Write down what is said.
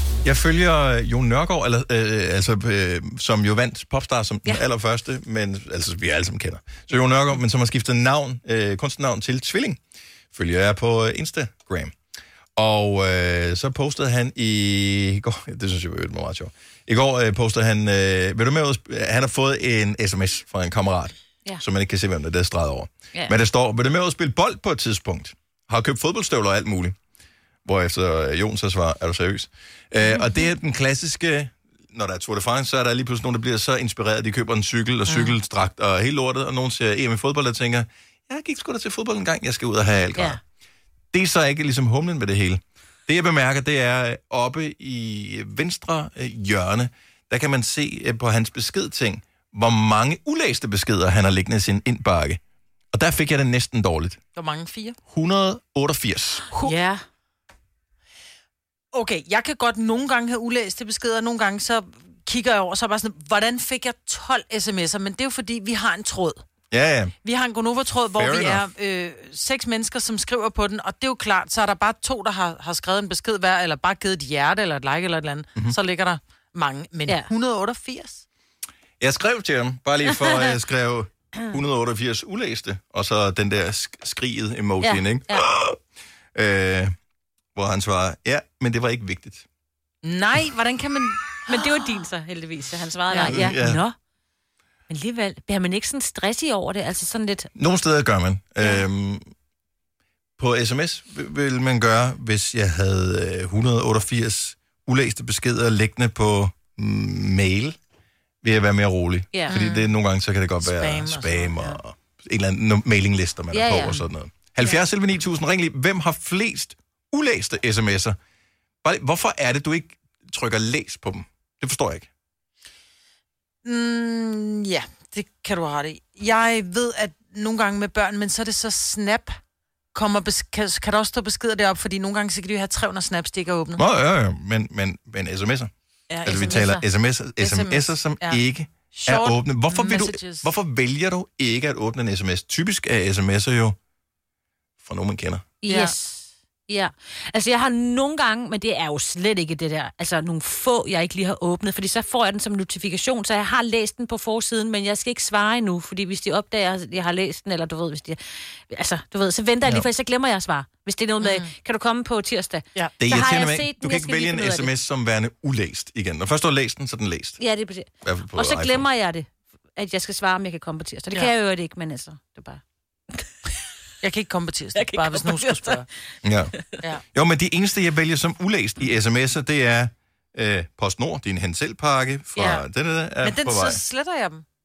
Jeg følger Jon Nørgaard, eller, øh, altså, øh, som jo vandt Popstar som ja. den allerførste, men altså, som vi alle sammen kender. Så Jon Nørgaard, men som har skiftet navn, øh, kunstnavn til Tvilling, følger jeg på øh, Instagram. Og øh, så postede han i går, det synes jeg var øvrigt var meget sjovt. I går øh, postede han, øh, vil du med, ud at sp- han har fået en sms fra en kammerat, ja. Ja. som man ikke kan se, hvem der er, der er streget over. Ja. Ja. Men der står, vil du med ud at spille bold på et tidspunkt? Har købt fodboldstøvler og alt muligt. Hvorefter øh, Jon så svarer, er du seriøs? Øh, og det er den klassiske, når der er Tour de France, så er der lige pludselig nogen, der bliver så inspireret, at de køber en cykel og cykeldragt og hele lortet, og nogen ser EM i fodbold og tænker, jeg gik sgu da til fodbold en gang, jeg skal ud og have alt ja. Ja. Det er så ikke ligesom humlen med det hele. Det jeg bemærker, det er øh, oppe i venstre øh, hjørne, der kan man se øh, på hans beskedting, hvor mange ulæste beskeder han har liggende i sin indbakke. Og der fik jeg det næsten dårligt. Hvor mange fire? 188. Ja. Okay, jeg kan godt nogle gange have ulæste beskeder, og nogle gange så kigger jeg over, så er jeg bare sådan, hvordan fik jeg 12 sms'er? Men det er jo fordi, vi har en tråd. Ja, ja. Vi har en Gonova-tråd, hvor Fair vi er øh, seks mennesker, som skriver på den, og det er jo klart, så er der bare to, der har, har skrevet en besked hver, eller bare givet et hjerte, eller et like, eller et eller andet. Mm-hmm. Så ligger der mange, men ja. Ja. 188? Jeg skrev til ham, bare lige for øh, at jeg skrev 188 ulæste, og så den der sk- skriget emoji, ja, Ja, ikke? Ja. Øh, hvor han svarer, ja, men det var ikke vigtigt. Nej, hvordan kan man... Men det var din så, heldigvis. så Han svarede Ja. nej. Ja. Ja. ja. Nå. Men alligevel, bliver man ikke sådan stressig over det? Altså sådan lidt... Nogle steder gør man. Ja. Øhm, på sms vil- ville man gøre, hvis jeg havde øh, 188 ulæste beskeder liggende på mm, mail, vil jeg være mere rolig. Ja. Fordi det, nogle gange så kan det godt være Spam og spam sådan, og, og en eller anden no- mailinglister, man ja, Ja, er på ja. ja. og sådan noget. 70 ja. 9000, ring lige. Hvem har flest ulæste sms'er? Bare lige, Hvorfor er det, du ikke trykker læs på dem? Det forstår jeg ikke. Mm, ja, det kan du have ret i. Jeg ved, at nogle gange med børn, men så er det så snap, kommer bes- kan, kan der også stå beskeder deroppe, fordi nogle gange så kan de jo have 300 snaps, de ikke er åbne. Nå, ja, ja, men, men, men sms'er. Ja, Altså, vi sms'er. taler sms'er, sms'er som Ja. ikke er Short åbne. Hvorfor, vil du, messages. hvorfor vælger du ikke at åbne en sms? Typisk er sms'er jo fra nogen, man kender. Ja. Yes. Ja. ja. Altså, jeg har nogle gange, men det er jo slet ikke det der, altså nogle få, jeg ikke lige har åbnet, fordi så får jeg den som notifikation, så jeg har læst den på forsiden, men jeg skal ikke svare endnu, fordi hvis de opdager, at jeg har læst den, eller du ved, hvis de, altså, du ved, så venter jeg Ja. lige, for så glemmer jeg at svare. Hvis det er noget med, kan du komme på tirsdag? Ja. Det Så har irriterer jeg mig set ikke. den, Du kan jeg ikke skal vælge lige en finde ud af sms som værende ulæst igen. Når først du har læst den, så er den læst. I Ja, det er på det. hvert fald på Og så iPhone. glemmer jeg det, at jeg skal svare, om jeg kan komme på tirsdag. Det Ja. ja. kan jeg jo ikke, men altså, det er bare... Jeg kan ikke komme på tirsdag, Jeg kan bare ikke hvis komme på nogen skulle spørge. Ja. Ja. Jo, men de eneste, jeg vælger som ulæst i sms'er, det er øh, PostNord, din henselpakke fra ja. Ja. den der er Men den, på vej. så sletter jeg dem.